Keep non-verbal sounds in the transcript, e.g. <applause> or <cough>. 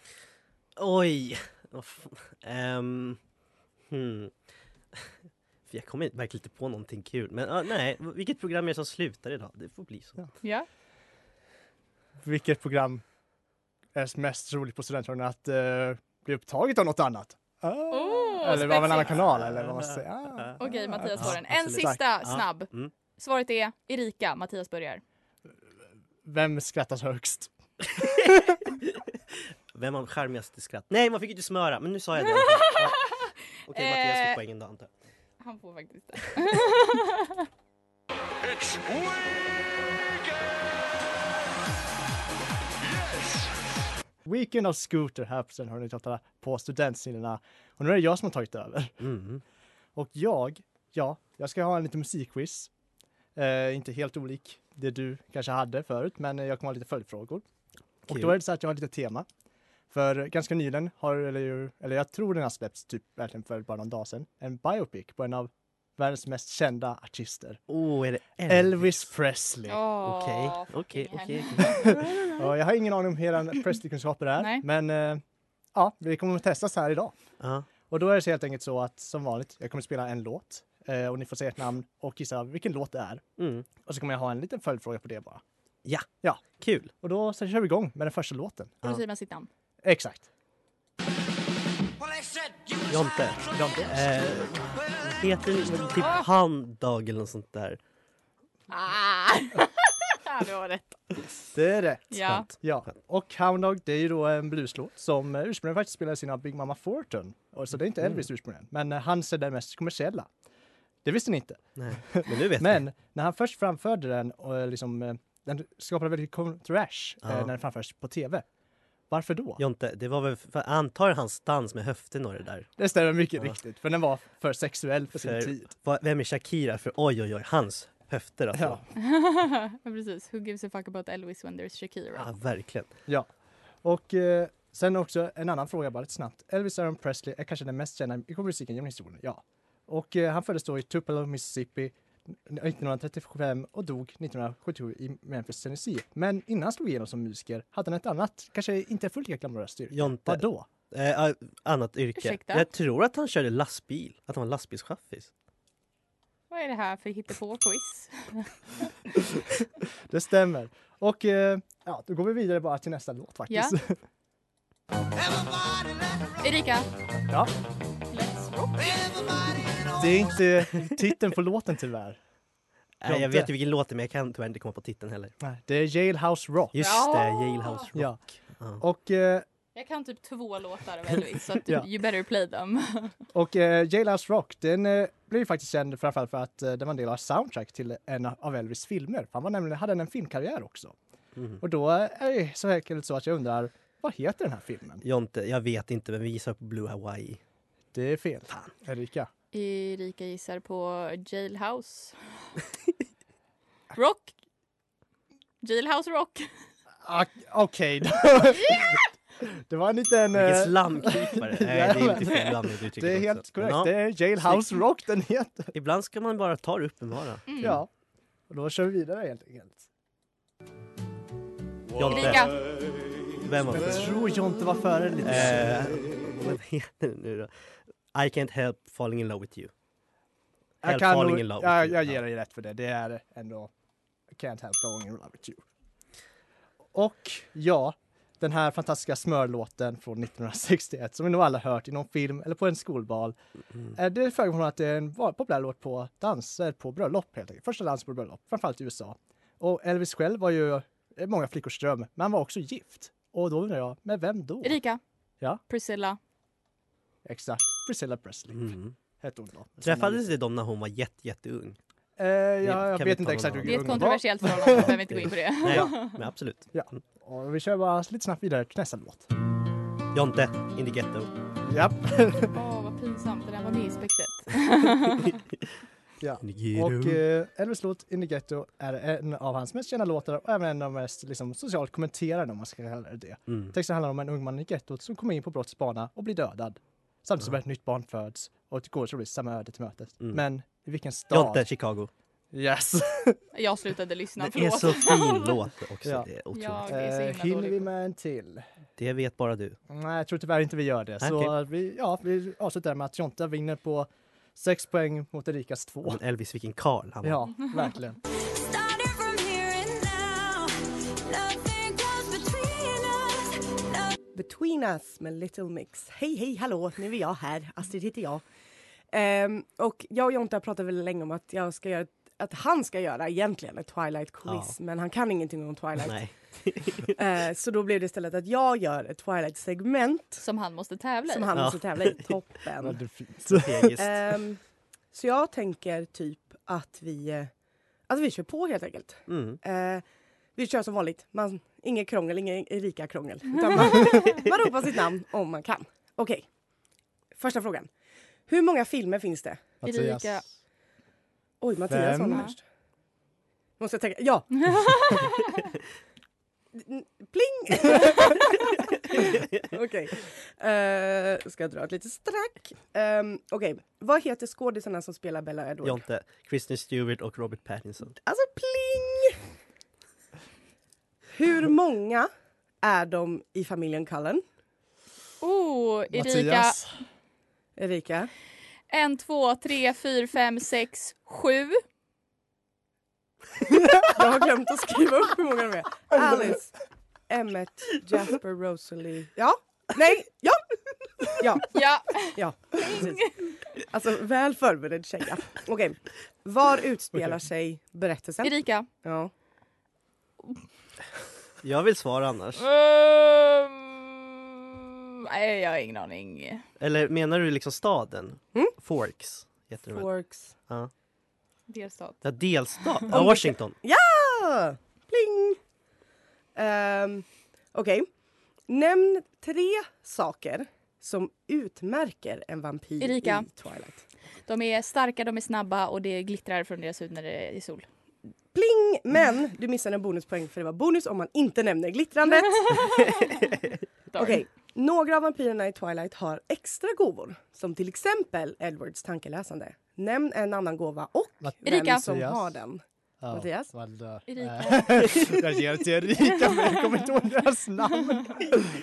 Oj! Vad fan. Ehm, hmm. <laughs> För jag kommer verkligen inte på någonting kul. Men ah, nej, vilket program är det som slutar idag? Det får bli så. Ja. Ja. Vilket program är mest roligt på studentradion att eh, bli upptaget av något annat? Ah. Oh, eller av en annan spexigt. kanal eller vad man ska säga. Ah. Okej, Mattias får den. absolut. En sista Ja. snabb. Mm. Svaret är Erika. Mattias börjar. Vem skrattar högst? Vem har charmigast skratt? Nej, man fick ju inte smöra! Men nu sa jag det. i alla fall. Ja. Okej, Mattias Eh. fick poängen då antar jag. Han får faktiskt det. Weekend of Scooter här på Studentradion 98 på Studentsidorna. Och nu är det jag som har tagit över. Mm. Och jag, ja, jag ska ha en liten musikquiz. Eh, inte helt olik det du kanske hade förut, men eh, jag kommer ha lite följdfrågor. Och Kul. då är det så att jag har lite tema. För ganska nyligen har, eller, ju- eller jag tror den har släppts typ verkligen för bara någon dag sedan, en biopic på en av världens mest kända artister. Åh, Oh, är det Elvis Presley. Åh, Okej, fucking okej, hell. okej. Och jag har ingen aning om hur era Presley-kunskaper är, Nej. men eh, ja, vi kommer att testas här idag. Ja. Och då är det så helt enkelt så att som vanligt, jag kommer spela en låt eh, och ni får säga ett namn och gissa vilken låt det är. Mm. Och så kommer jag ha en liten följdfråga på det bara. ja, Ja, kul! och då så kör vi igång med den första låten. Och Då säger man sitt namn. Exakt. Jonte. Jonte. Eh, heter den typ Handdag eller något sånt där? Ah! <laughs> Ja, det var rätt. Det är rätt. Ja. Ja, och Hound Dog det är ju då en blueslåt som eh, ursprungligen faktiskt spelades in av Big Mama Thornton. Och Så det är Mm. inte Elvis ursprungligen, men eh, hans är den mest kommersiella. Det visste ni inte. Nej, men nu vet jag. Men när han först framförde den, och eh, liksom, eh, den skapade väldigt kontrovers eh, Ja. när den framfördes på tv. Varför då? Jonte, det var väl för, antar hans dans med höften och det där. Det stämmer mycket Ja. riktigt, för den var för sexuell för sin För- tid. Va- Vem är Shakira för oj oj oj, hans höfter alltså. Ja. Ja, Ja, <laughs> Precis. Who gives a fuck about Elvis when there's Shakira? verkligen. Och eh, sen också en annan fråga bara lite snabbt. Elvis Aaron Presley är kanske den mest kända musiken genom historien, ja. Och eh, han föddes då i Tupelo, Mississippi 1935 och dog 1977 i Memphis, Tennessee. Men innan han slog igenom som musiker hade han ett annat, kanske inte fullt lika glamoröst yrke. Jonte, Vadå? eh, a- annat yrke. Ursäkta? Jag tror att han körde lastbil, att han var lastbilschaffis. Vad är det här för <laughs> hittepå-quiz? Det stämmer. Och eh, ja, då går vi vidare bara till nästa låt faktiskt. Erika, <laughs> ja. let's rock! Det är inte titeln på låten tyvärr. Nej, jag Jonte. vet ju vilken låt det är men jag kan tyvärr inte komma på titeln heller. Nej, Det är Jailhouse Rock. Just Ja. det, Jailhouse Rock. Ja. Ja. Och, eh, Jag kan typ två låtar av Elvis, så att Ja. you better play them. och eh, Jailhouse Rock, den eh, blev ju faktiskt känd framförallt för att eh, den var en del av soundtrack till en av Elvis filmer. Han var nämligen, hade en filmkarriär också. Mm. Och då eh, är det så enkelt så att jag undrar, vad heter den här filmen? Jonte, jag vet inte men vi gissar på Blue Hawaii. Det är fel. Erika. Erika gissar på Jailhouse. rock! Jailhouse Rock! Ah, Okej. <laughs> då. det var en liten... eh, Vilken slamkrypare! <laughs> Nej, det är inte så lammigt uttryck det är också. helt Men korrekt. ja, Det är Jailhouse Snyggt. Rock den heter. Ibland ska man bara ta det uppenbara. Mm. Ja. Och då kör vi vidare helt enkelt. Jonte, Erika! vem var Jag det? tror Jonte var före lite. Eh, vad heter den nu då? I can't help falling in love with you. jag Help kan falling nog, in love jag, with you. jag ger dig rätt för det. Det är ändå I Can't help falling in love with you. Och ja, den här fantastiska smörlåten från 1961 som vi nog alla hört i någon film eller på en skolbal. Mm. Det följer från att det är en va- populär låt på danser på bröllop helt enkelt. Första dansen på bröllop, framförallt i USA. Och Elvis själv var ju eh, många flickors dröm, men han var också gift. Och då undrar jag, med vem då? Erika! Ja? Priscilla. Exakt, Priscilla Presley Mm. hette hon då. Träffades de dem när hon var jätte, jätteung? Eh, jag Kan vi vet ta inte någon exakt hur annan? Det är ett ung hon var. kontroversiellt förhållande, vi behöver inte gå in på <laughs> det. Nej, ja, men absolut. Ja. Och vi kör bara lite snabbt vidare till nästa låt. Jonte, in the ghetto. Japp. Åh, vad pinsamt. Det där var med i spexet. ja. In the ghetto. Och eh, Elvis låt In the Ghetto är en av hans mest kända låtar och även en av de mest liksom, socialt kommenterade om man ska kalla det det. mm. Texten handlar om en ung man i gettot som kommer in på brottets bana och blir dödad. Samtidigt som ett nytt barn föds och det går troligtvis samma öde till mötet. Mm. Men i vilken stad? Jonte, Chicago. Yes! Jag slutade lyssna, Det är förlåt. så fin låt också. Ja. Det är otroligt. Ja. det är så himla Eh, hinner dålig vi på. med en till? Det vet bara du. Nej, jag tror tyvärr inte vi gör det. Så Okej. vi, ja, vi avslutar med att Jonte vinner på sex poäng mot Erikas två. Men Elvis, vilken karl han var. Ja, verkligen. Started from here and now. Nothing comes between us. Between Us med Little Mix. Hej, hej, hallå, nu är jag här. Astrid heter jag. Ehm, och jag och Jonte har pratat väldigt länge om att, jag ska göra, ett- att han ska göra egentligen ett Twilight-quiz, men han kan ingenting om Twilight. <laughs> Nej. Eh, så då blev det istället att jag gör ett Twilight-segment Som han måste tävla i. som han Ja. måste tävla i. Ja, Toppen! det är fint. Fegiskt. Ehm, så jag tänker typ att vi, eh, att vi kör på helt enkelt. Mm. Eh, vi kör som vanligt. Man, inget krångel, inget Erika-krångel. Utan Man, man ropar sitt namn om man kan. Okej. Första frågan. Hur många filmer finns det? <laughs> Mattias. Erika. Oj, Mattias Fem. var först. Måste jag tänka? Ja! N- Pling! <laughs> Okej. Eh, ska jag dra ett litet strack? Um, Okej. Vad heter skådisarna som spelar Bella Edward? Jonte, Kristen Stewart och Robert Pattinson. Alltså pling! Hur många är de i familjen Cullen? Oh, Erika. Mattias. Erika? En, två, tre, fyra, fem, sex, sju. Jag har glömt att skriva upp hur många de är. Alice, Emmet, Jasper, Rosalie. Ja? Nej? Ja! Ja, Ja. ja. Precis. Alltså väl förberedd tjeja. Okej. Var utspelar sig berättelsen? Erika. Ja. Jag vill svara annars. Ehm, nej, jag har ingen aning. Eller menar du liksom staden? Mm. Forks heter den väl? Forks. Delstat. Ja, delstat. Ja, Washington. Ah, Pling! Ehm, Okej. Nämn tre saker som utmärker en vampyr Erika. i Twilight. De är starka, de är snabba och det glittrar från deras hud när det är sol. Pling! Men du missar en bonuspoäng för det var bonus om man inte nämner glittrandet. Darn. Okej, några av vampyrerna i Twilight har extra gåvor. Som till exempel Edwards tankeläsande. Nämn en annan gåva och Vad- vem Erika. som Mattias. har den. Ja, Mattias? vad, eh, Erika. <laughs> jag ger det till Erika men jag kommer inte ihåg deras namn.